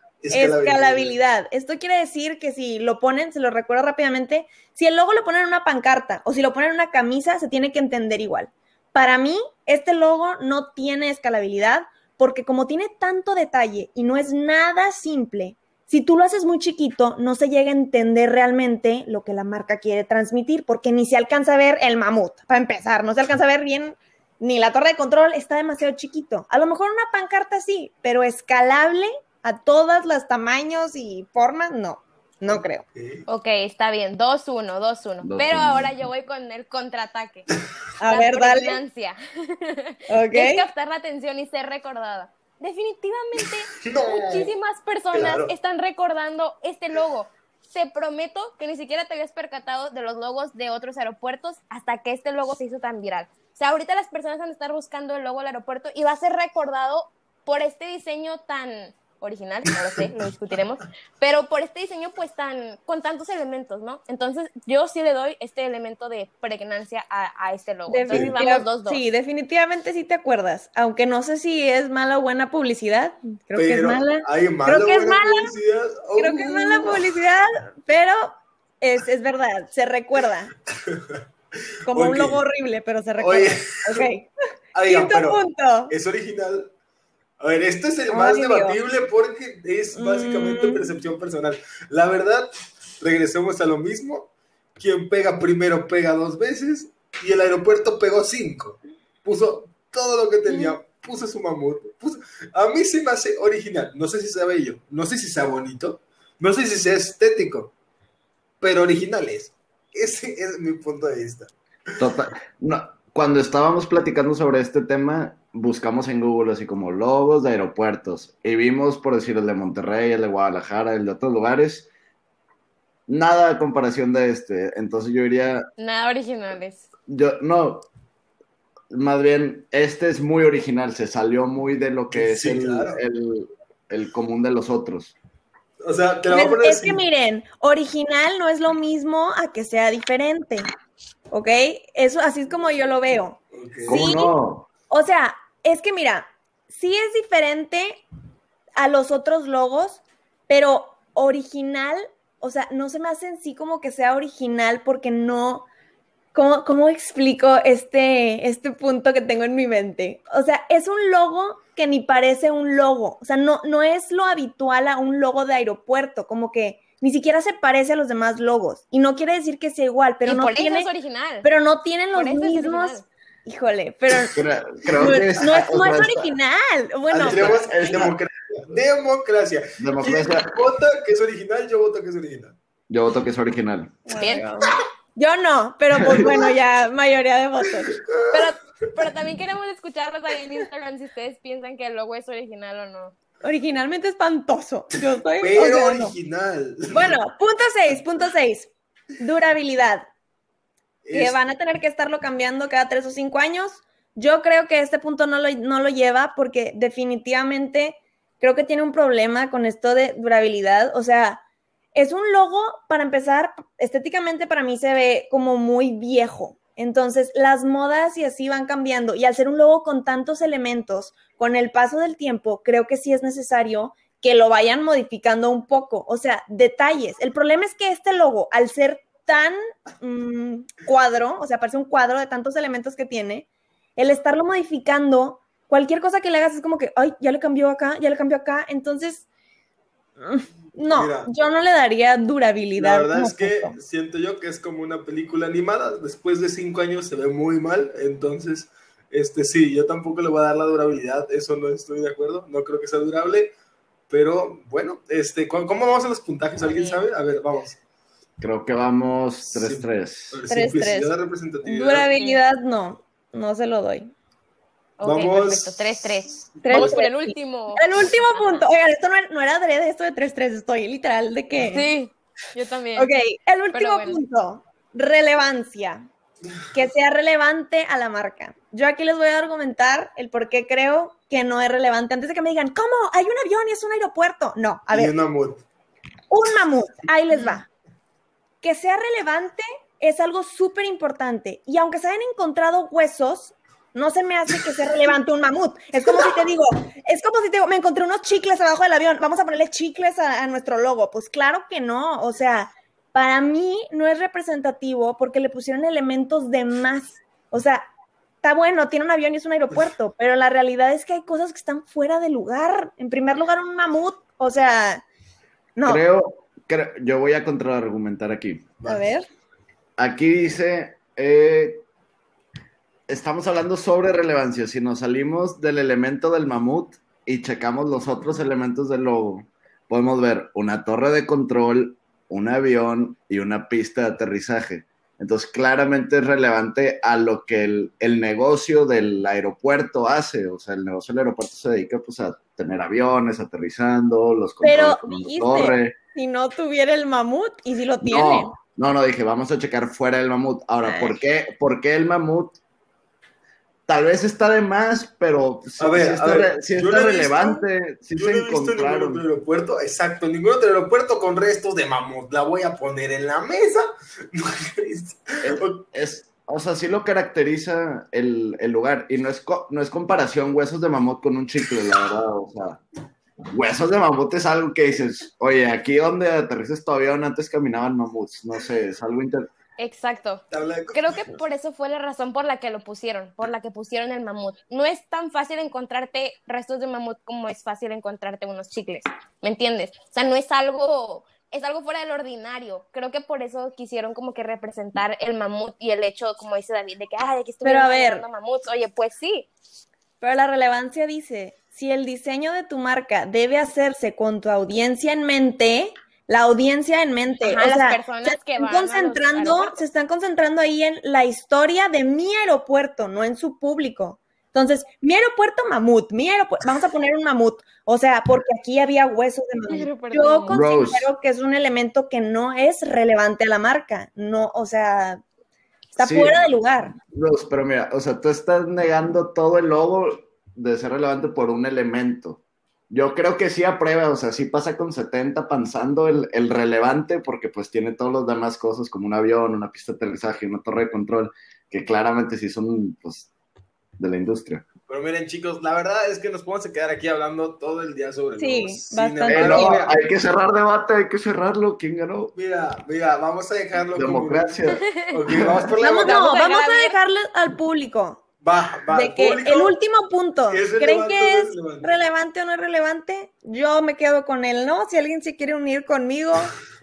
Escalabilidad. Esto quiere decir que si lo ponen, se lo recuerdo rápidamente, si el logo lo ponen en una pancarta o si lo ponen en una camisa, se tiene que entender igual. Para mí, este logo no tiene escalabilidad porque como tiene tanto detalle y no es nada simple, si tú lo haces muy chiquito, no se llega a entender realmente lo que la marca quiere transmitir porque ni se alcanza a ver el mamut, para empezar, no se alcanza a ver bien ni la torre de control, está demasiado chiquito. A lo mejor una pancarta sí, pero escalable a todos los tamaños y formas, no, no creo. Ok, está bien, 2-1, 2-1. 2-1. Pero ahora yo voy con el contraataque. A La ver, dale. Ok. Es captar la atención y ser recordada. Definitivamente, No. muchísimas personas Claro. están recordando este logo. Te prometo que ni siquiera te habías percatado de los logos de otros aeropuertos hasta que este logo se hizo tan viral. O sea, ahorita las personas van a estar buscando el logo del aeropuerto y va a ser recordado por este diseño tan original, no lo sé, lo discutiremos, pero por este diseño pues tan, con tantos elementos, ¿no? Entonces yo sí le doy este elemento de pregnancia a, a este logo. Entonces vamos 2-2. Sí, definitivamente sí te acuerdas, aunque no sé si es mala o buena publicidad, creo que es Pero mala. hay mala Creo que es mala. publicidad. Creo que es mala publicidad, pero es, es verdad, se recuerda. Como un Ok. logo horrible, pero se recuerda. Oye. Ok. Quinto pero punto. es original. A ver, esto es el Ay, más Dios. debatible porque es básicamente Mm. percepción personal. La verdad, regresemos a lo mismo. Quien pega primero pega dos veces y el aeropuerto pegó cinco. Puso todo lo que tenía, puso su mamut. puso- A mí se me hace original. No sé si sea bello, no sé si sea bonito, no sé si sea estético, pero original es. Ese es mi punto de vista. Total. No, cuando estábamos platicando sobre este tema, buscamos en Google así como logos de aeropuertos y vimos, por decir, el de Monterrey, el de Guadalajara, el de otros lugares. Nada a comparación de este. Entonces yo diría, Nada originales. yo, no, más bien, este es muy original, se salió muy de lo que es Sí, el, claro. el- el común de los otros. O sea, te la voy a Es, poner es así. que miren, original no es lo mismo a que sea diferente. ¿Ok? Eso así es como yo lo veo. Ok. ¿Cómo Sí. no? O sea, es que mira, sí es diferente a los otros logos, pero original, o sea, no se me hace en sí como que sea original porque no. ¿Cómo, cómo explico este, este punto que tengo en mi mente? O sea, es un logo que ni parece un logo. O sea, no, no es lo habitual a un logo de aeropuerto, como que ni siquiera se parece a los demás logos. Y no quiere decir que sea igual, pero y no por tiene, eso es original. pero no tienen los mismos. Híjole, pero Creo, no, que es, no es- no original. Bueno, Tenemos es- democracia. Democracia. ¿Quién democracia, vota que es original? Yo voto que es original. yo voto que es original. Bien. yo no, pero pues bueno, ya mayoría de votos. Pero, pero también queremos escucharlos ahí en Instagram si ustedes piensan que el logo es original o no. Originalmente espantoso. Yo soy. Pero original. Bueno, punto 6, punto 6. Durabilidad. Que Es- van a tener que estarlo cambiando cada tres o cinco años. Yo creo que este punto no lo, no lo lleva porque definitivamente creo que tiene un problema con esto de durabilidad. O sea, es un logo, para empezar, estéticamente para mí se ve como muy viejo. Entonces, las modas y así van cambiando. Y al ser un logo con tantos elementos, con el paso del tiempo, creo que sí es necesario que lo vayan modificando un poco. O sea, detalles. El problema es que este logo, al ser tan mm, cuadro, o sea, parece un cuadro de tantos elementos que tiene, el estarlo modificando, cualquier cosa que le hagas es como que, ay, ya le cambió acá, ya le cambió acá. Entonces, mm, no, Mira, yo no le daría durabilidad. La verdad es que siento yo que es como una película animada. Después de cinco años se ve muy mal. Entonces, este sí, yo tampoco le voy a dar la durabilidad. Eso no estoy de acuerdo. No creo que sea durable. Pero bueno, este, ¿cómo cómo vamos a los puntajes? ¿Alguien sabe? A ver, vamos. Creo que vamos 3-3. A ver, 3-3. simplicidad, representatividad. Durabilidad no, no se lo doy. Ok, Vamos. perfecto. 3-3. Tres, Vamos por tres, el último. El último punto. Oigan, esto no, no era adrede, esto de 3-3, estoy literal de que. Sí, yo también. Ok, el último bueno. punto. Relevancia. Que sea relevante a la marca. Yo aquí les voy a argumentar el por qué creo que no es relevante. Antes de que me digan, ¿cómo? Hay un avión y es un aeropuerto. No, a Y ver, un mamut. un mamut, ahí les va. Que sea relevante es algo súper importante. Y aunque se hayan encontrado huesos, no se me hace que sea relevante un mamut. Es como si te digo, es como si te digo, me encontré unos chicles abajo del avión, vamos a ponerle chicles a, a nuestro logo. Pues claro que no. O sea, para mí no es representativo porque le pusieron elementos de más. O sea, está bueno, tiene un avión y es un aeropuerto, pero la realidad es que hay cosas que están fuera de lugar. En primer lugar, un mamut, o sea, no. Creo, yo voy a contraargumentar aquí. A ver. Aquí dice, eh, estamos hablando sobre relevancia. Si nos salimos del elemento del mamut y checamos los otros elementos del logo, podemos ver una torre de control, un avión y una pista de aterrizaje. Entonces, claramente es relevante a lo que el, el negocio del aeropuerto hace. O sea, el negocio del aeropuerto se dedica pues, a tener aviones aterrizando, los Pero dijiste, torre. si no tuviera el mamut, y si lo tiene. No, no, no, dije, vamos a checar fuera del mamut. Ahora, Ay. ¿por qué, por qué el mamut? Tal vez está de más, pero sí, A ver, sí a está, ver, re- sí yo está no he visto- relevante. sí Yo se no he visto ningún otro aeropuerto, exacto, ningún otro aeropuerto con restos de mamut. La voy a poner en la mesa. Es, o sea, sí lo caracteriza el, el lugar. Y no es, no es comparación huesos de mamut con un chicle, la verdad. O sea, huesos de mamut es algo que dices, oye, aquí donde aterrices tu avión antes caminaban mamuts. No sé, es algo inter... Exacto. Creo que por eso fue la razón por la que lo pusieron, por la que pusieron el mamut. No es tan fácil encontrarte restos de mamut como es fácil encontrarte unos chicles, ¿me entiendes? O sea, no es algo, es algo fuera del ordinario. Creo que por eso quisieron como que representar el mamut y el hecho, como dice David, de que, ay, aquí Pero a estuvieron ver. agarrando mamuts. Oye, pues sí, Pero la relevancia dice, si el diseño de tu marca debe hacerse con tu audiencia en mente, la audiencia en mente. Ajá, o las sea, personas se que están van a los concentrando, se están concentrando ahí en la historia de mi aeropuerto, no en su público. Entonces, mi aeropuerto mamut, mi aeropuerto, vamos a poner un mamut, o sea, porque aquí había huesos de mamut. Yo considero Rose. que es un elemento que no es relevante a la marca, no, o sea, está Sí. fuera de lugar. Rose, pero mira, o sea, tú estás negando todo el logo de ser relevante por un elemento. Yo creo que sí aprueba, o sea, sí pasa con 70 pensando el, el relevante porque pues tiene todas las demás cosas como un avión, una pista de aterrizaje, una torre de control, que claramente sí son pues de la industria. Pero miren, chicos, la verdad es que nos podemos quedar aquí hablando todo el día sobre Sí, bastante. Eh, no, hay que cerrar debate, hay que cerrarlo. ¿Quién ganó? mira, mira, vamos a dejarlo como- Democracia. Ok, vamos por la Vamos, democracia. no, Vamos a vamos dejar a abierto. dejarle al público Va, va. de que público, el último punto, ¿es ¿creen que o no es es relevante? relevante o no es relevante? Yo me quedo con el no. Si alguien se quiere unir conmigo,